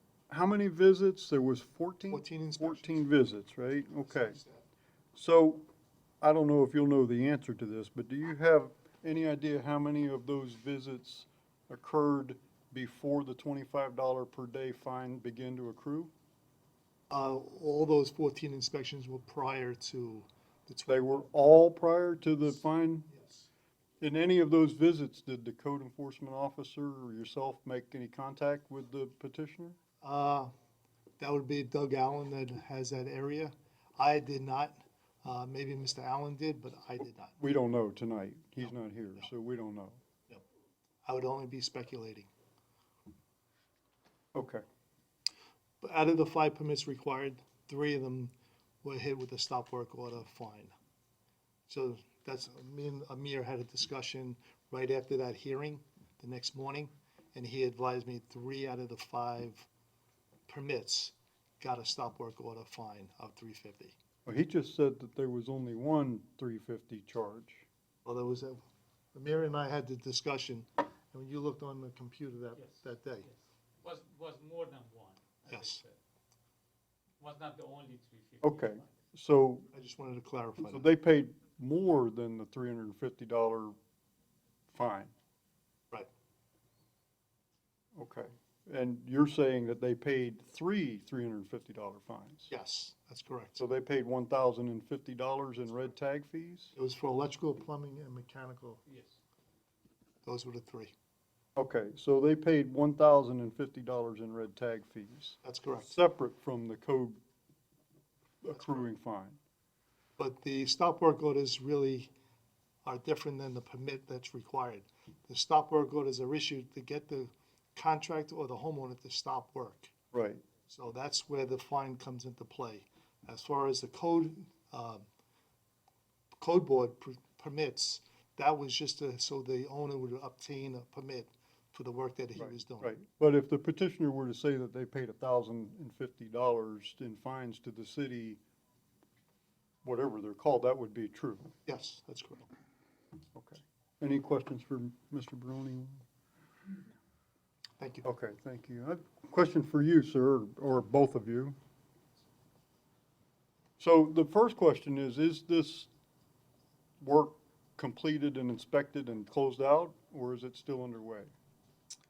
how many visits? There was 14? 14 inspections. 14 visits, right? Okay. So, I don't know if you'll know the answer to this, but do you have any idea how many of those visits occurred before the twenty-five dollar per day fine began to accrue? Uh, all those fourteen inspections were prior to the They twelve. were all prior to the fine? Yes. In any of those visits, did the code enforcement officer or yourself make any contact with the petitioner? Uh, that would be Doug Allen that has that area. I did not, uh, maybe Mr. Allen did, but I did not. We don't know tonight. He's not here, so we don't know. I would only be speculating. Okay, But out of the five permits required, three of them were hit with a stop work order fine. So that's, me and Amir had a discussion right after that hearing, the next morning, and he advised me three out of the five permits got a stop work order fine of three fifty. well, he just said that there was only one three fifty charge. Well, there was, a- Amir and I had the discussion, and when you looked on the computer that, that day. was was more than one. as I Yes. said. Was not the only three fifty. Okay, so I just wanted to clarify So that. they paid more than the three hundred and fifty dollar fine? Right. Okay, and you're saying that they paid three three hundred and fifty dollar fines? Yes, that's correct. So they paid one thousand and fifty dollars in red tag fees? It was for electrical, plumbing, and mechanical. Yes. Those were the three. Okay, so they paid one thousand and fifty dollars in red tag fees, That's correct. separate from the code accruing fine? But the stop work orders really are different than the permit that's required. The stop work orders are issued to get the contractor or the homeowner to stop work. Right, So that's where the fine comes into play. As far as the code, um, code board per- permits, that was just to- so the owner would obtain a permit for the work that he was doing. right. But if the petitioner were to say that they paid thousand and fifty dollars in fines to the city, whatever they're called, that would be true. Yes, that's correct. Okay. Any questions for Mr. Barone? Thank you. Okay, thank you. I have a Uh, Question for you, sir, or both of you. So the first question is, is this work completed and inspected and closed out, or is it still underway?